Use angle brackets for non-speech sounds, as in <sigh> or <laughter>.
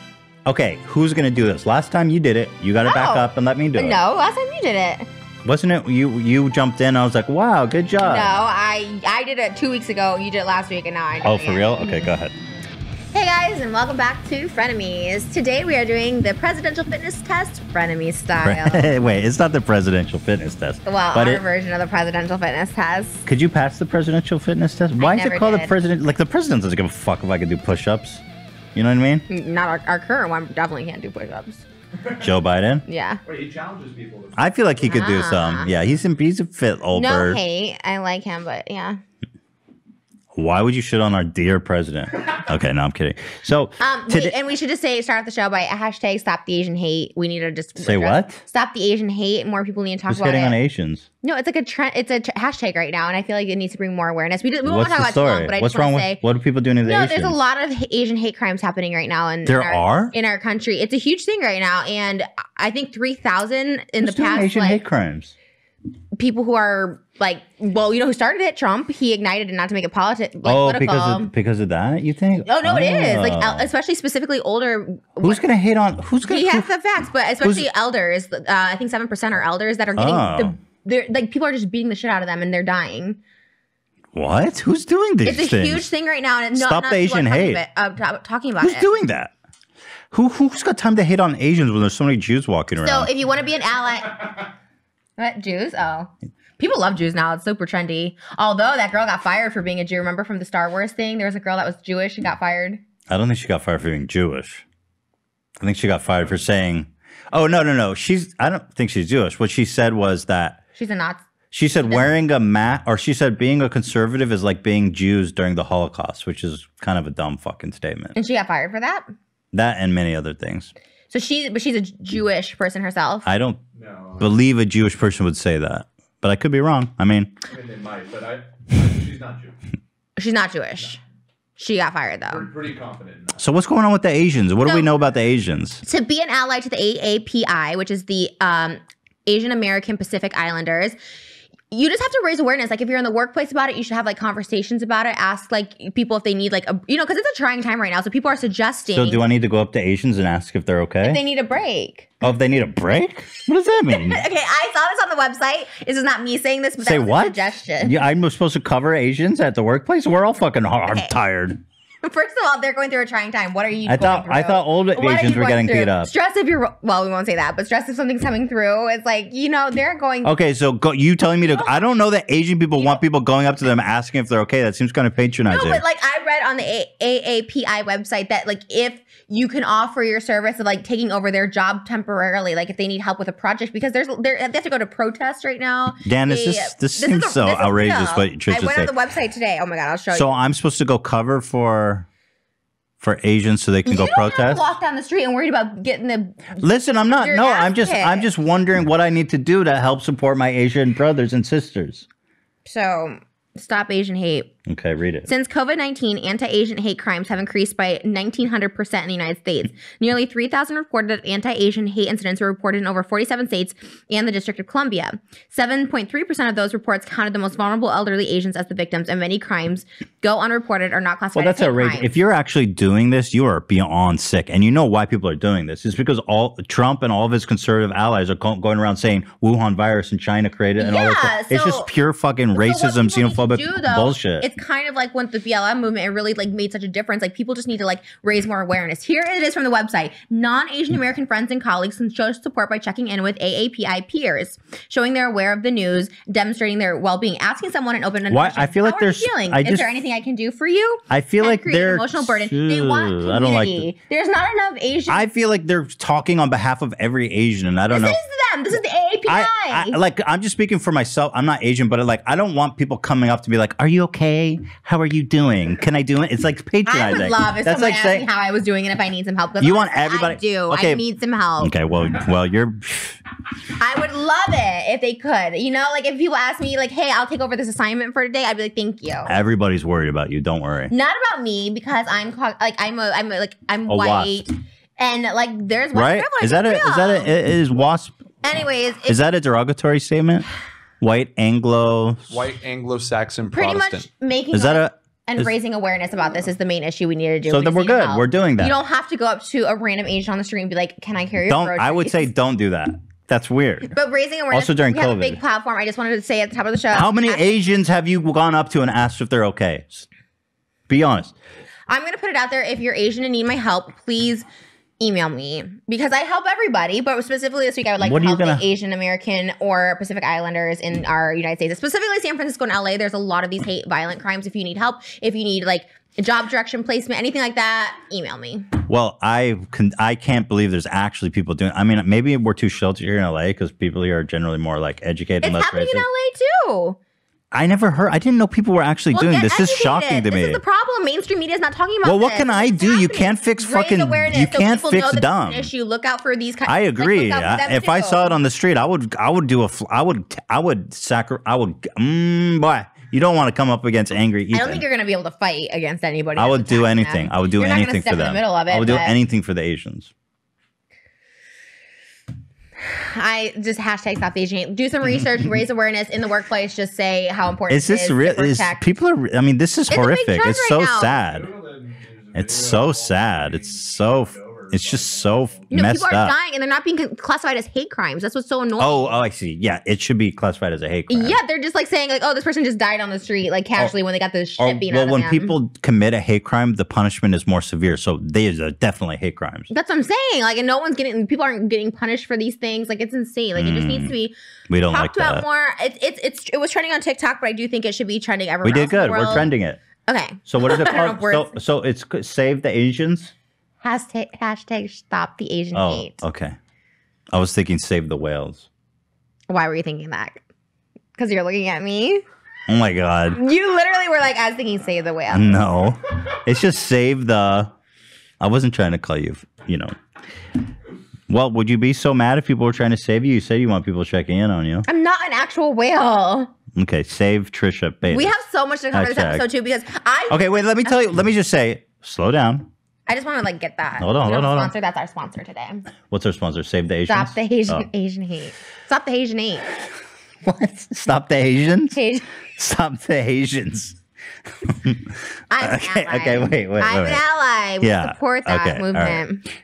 Okay, who's gonna do this? Last time you did it. You got to back oh. up and let me do it. No, last time you did it. Wasn't it you? You jumped in. I was like, wow, good job. no, I I did it two weeks ago. You did it last week, and now I. Oh, for real? Okay, go ahead. Hey guys, and welcome back to Frenemies. Today we are doing the presidential fitness test, Frenemy style. <laughs> Wait, it's not the presidential fitness test. well, but our it, version of the presidential fitness test. could you pass the presidential fitness test? Why is it never called the president? Like the president doesn't give a fuck if I can do push-ups. You know what I mean? Not our, our current one. Definitely can't do push-ups. Joe Biden. <laughs> Yeah. Wait, he challenges people. I feel like he could do Ah. some. Yeah, he's a, he's a fit old No bird. hate. I like him, but yeah. Why would you shit on our dear president? <laughs> Okay, no, I'm kidding. So Um, today, wait, and we should just say start off the show by hashtag stop the Asian hate. We need to just Say address- what? Stop the Asian hate. More people need to talk who's about hitting it. on Asians? No, it's like a trend. It's a tr- hashtag right now, and I feel like it needs to bring more awareness. We, did, we won't talk about it too long, story? but I What's just wrong with say. what are people doing to the No, Asians? there's a lot of Asian hate crimes happening right now, and There in our, are? in our country. It's a huge thing right now, and I think three thousand in Who's the past, Asian like hate crimes. People who are like, well, you know, who started it? Trump. He ignited it, not to make it politi- like oh, political. because of because of that, you think? oh no, it is like Oh. especially specifically older. who's gonna hate on? Who's gonna? He has the facts, but especially elders. Uh, I think seven percent are elders that are getting Oh. the. They're like people are just beating the shit out of them and they're dying. what? Who's doing these It's a things? huge thing right now, and it's not, Stop not the Asian talking hate. About, uh, talking about Who's it. doing that? Who who's got time to hate on Asians when there's so many Jews walking around? So if you want to be an ally, what Jews? Oh, people love Jews now. It's super trendy. Although that girl got fired for being a Jew. Remember from the Star Wars thing? There was a girl that was Jewish and got fired. I don't think she got fired for being Jewish. I think she got fired for saying, "Oh no no no, she's." I don't think she's Jewish. What she said was that She's a Nazi. she said wearing a mat, or she said being a conservative is like being Jews during the Holocaust, which is kind of a dumb fucking statement. and she got fired for that. That and many other things. So she, but she's a Jewish person herself. I don't no, believe a Jewish person would say that, but I could be wrong. I mean, I mean they might, but I, she's not Jewish. She's not Jewish. She got fired though. Pretty, pretty confident in that. so what's going on with the Asians? What do So- we know about the Asians? to be an ally to the AAPI, which is the um, Asian American Pacific Islanders, you just have to raise awareness. Like if you're in the workplace about it, you should have like conversations about it. Ask like people if they need like a you know because it's a trying time right now. So people are suggesting So do I need to go up to Asians and ask if they're okay? if they need a break. oh, if they need a break? What does that <laughs> mean? Okay, I saw this on the website. This is not me saying this, but Say what? a suggestion. Yeah, I'm supposed to cover Asians at the workplace. We're all fucking hard, Okay. tired. <laughs> First of all, they're going through a trying time. What are you? I going thought I thought old Asians were getting beat through? up. Stress if you're well, we won't say that, but stress if something's coming through. It's like you know they're going. Okay, so go, you telling me to? I don't know that Asian people want people going up to them asking if they're okay. That seems kind of patronizing. No, but like I read on the AAPI website that like if you can offer your service of like taking over their job temporarily, like if they need help with a project, because there's they're, they have to go to protest right now. Dan, is They- this this is seems a- so this is outrageous? real. What Trish I went on the website today. Oh my god, I'll show So you. So I'm supposed to go cover for for Asians so they can you go don't have to protest. walk down the street and worried about getting the. Listen, I'm not. No, I'm just. I'm just wondering what I need to do to help support my Asian brothers and sisters. So stop Asian hate. Okay, read it. Since COVID 19, anti Asian hate crimes have increased by 1,900% in the United States. Nearly 3,000 reported anti Asian hate incidents were reported in over 47 states and the District of Columbia. 7.3% of those reports counted the most vulnerable elderly Asians as the victims, and many crimes go unreported or not classified. Well, that's outrageous. crimes. If you're actually doing this, you are beyond sick, and you know why people are doing this. It's because all Trump and all of his conservative allies are going around saying Wuhan virus in China created and all this. Yeah, Stuff. It's so- just pure fucking racism, to xenophobic do, though, bullshit. It's kind of like when the BLM movement it really like made such a difference. Like people just need to like raise more awareness. Here it is from the website. Non-Asian American friends and colleagues can show support by checking in with AAPI peers, showing they're aware of the news, demonstrating their well-being, asking someone an open and Why- I feel like How there's- feeling? I is just- there anything I can do for you? I feel And like they're emotional burden. They want community. I don't like. There's not enough Asian. I feel like they're talking on behalf of every Asian, and I don't this know. Is. This is the AAPI. I, I like I'm just speaking for myself. I'm not Asian, but like I don't want people coming up to me like, "Are you okay? How are you doing? Can I do it?" It's like patronizing. I would love if That's someone like asked saying, me how I was doing and if I need some help. You want honestly, everybody- I do. Okay. I need some help. "Okay, well, well, you're." I would love it if they could. You know, like if people ask me, like, "Hey, I'll take over this assignment for today," I'd be like, "Thank you." Everybody's worried about you. Don't worry. Not about me because I'm co- like I'm a I'm a, like I'm A white and like there's white Right? privilege. Is that a is that a is wasp? Anyways, Is that a derogatory statement? White Anglo. White Anglo-Saxon pretty Protestant. much making Is that a And Is- raising awareness about this is the main issue we need to do. So we then we're need good. help. We're doing that. You don't have to go up to a random Asian on the street and be like, "Can I carry your Don't. I would groceries?" say don't do that. That's weird. But raising awareness. Also during we have a COVID. big platform. I just wanted to say at the top of the show. How many ask- Asians have you gone up to and asked if they're okay? Be honest. I'm gonna put it out there. If you're Asian and need my help, please email me because I help everybody. But specifically this week, I would like What to you help gonna- the Asian American or Pacific Islanders in our United States, specifically San Francisco and LA. There's a lot of these hate violent crimes. If you need help, if you need like job direction placement, anything like that, email me. Well, I can. I can't believe there's actually people doing. I mean, maybe we're too sheltered here in LA because people here are generally more like educated It's and less happening racist. in LA too. I never heard. I didn't know people were actually Well, doing this. This is shocking to this me. is the problem. Mainstream media is not talking about Well, what this. can I do? You can't fix Raise fucking- awareness you can't people fix know that it's an dumb. issue. Look out for these. Kind, I agree. for I- if I saw it on the street, I would. I would do a. I would. I would sacri- I would. Mm, boy, you don't want to come up against angry Ethan. I don't think you're going to be able to fight against anybody. I would do anything. them. I would do You're anything step for in them. the middle of it. I would do anything for the Asians. I just hashtag stop Asian. Do some research, <laughs> raise awareness in the workplace. Just say how important. Is this it real? Is people are? I mean, this is It's horrific. It's right so now. sad. It's so sad. It's so. It's just so No, messed people are up. dying and they're not being classified as hate crimes. That's what's so annoying. Oh, oh, I see. Yeah, it should be classified as a hate crime. yeah, they're just like saying like, oh, this person just died on the street, like oh, casually when they got the shit oh, beat well, out of when people commit a hate crime, the punishment is more severe. So these are uh, definitely hate crimes. That's what I'm saying. Like, and no one's getting, people aren't getting punished for these things. Like, it's insane. Like, it just needs to be mm. We don't like talked about that. more. It's, it's, it's, it was trending on TikTok, but I do think it should be trending everywhere. We did else in the good. We're trending it. Okay. So what is it <laughs> called? So, so it's save the Asians. Hashtag, hashtag stop the Asian Oh, hate. okay. I was thinking save the whales. Why were you thinking that? Because you're looking at me. Oh my god. You literally were like, I was thinking save the whale. No, it's just save the. I wasn't trying to call you. You know. Well, would you be so mad if people were trying to save you? You said you want people checking in on you. I'm not an actual whale. Okay, save Trisha Bailey. We have so much to cover this episode too because I Okay, wait. Let me tell you. Let <laughs> me just say. Slow down. I just want to like get that. Hold on, hold on, hold on. Sponsor. That's our sponsor today. What's our sponsor? Save the Asians. Stop the Asian Oh. Asian hate. Stop the Asian hate. <laughs> What? Stop the Asians. <laughs> Asian- Stop the Asians. <laughs> I'm an Okay, ally. okay, wait, wait, I'm wait. an ally. We Yeah, support that okay, all right. movement.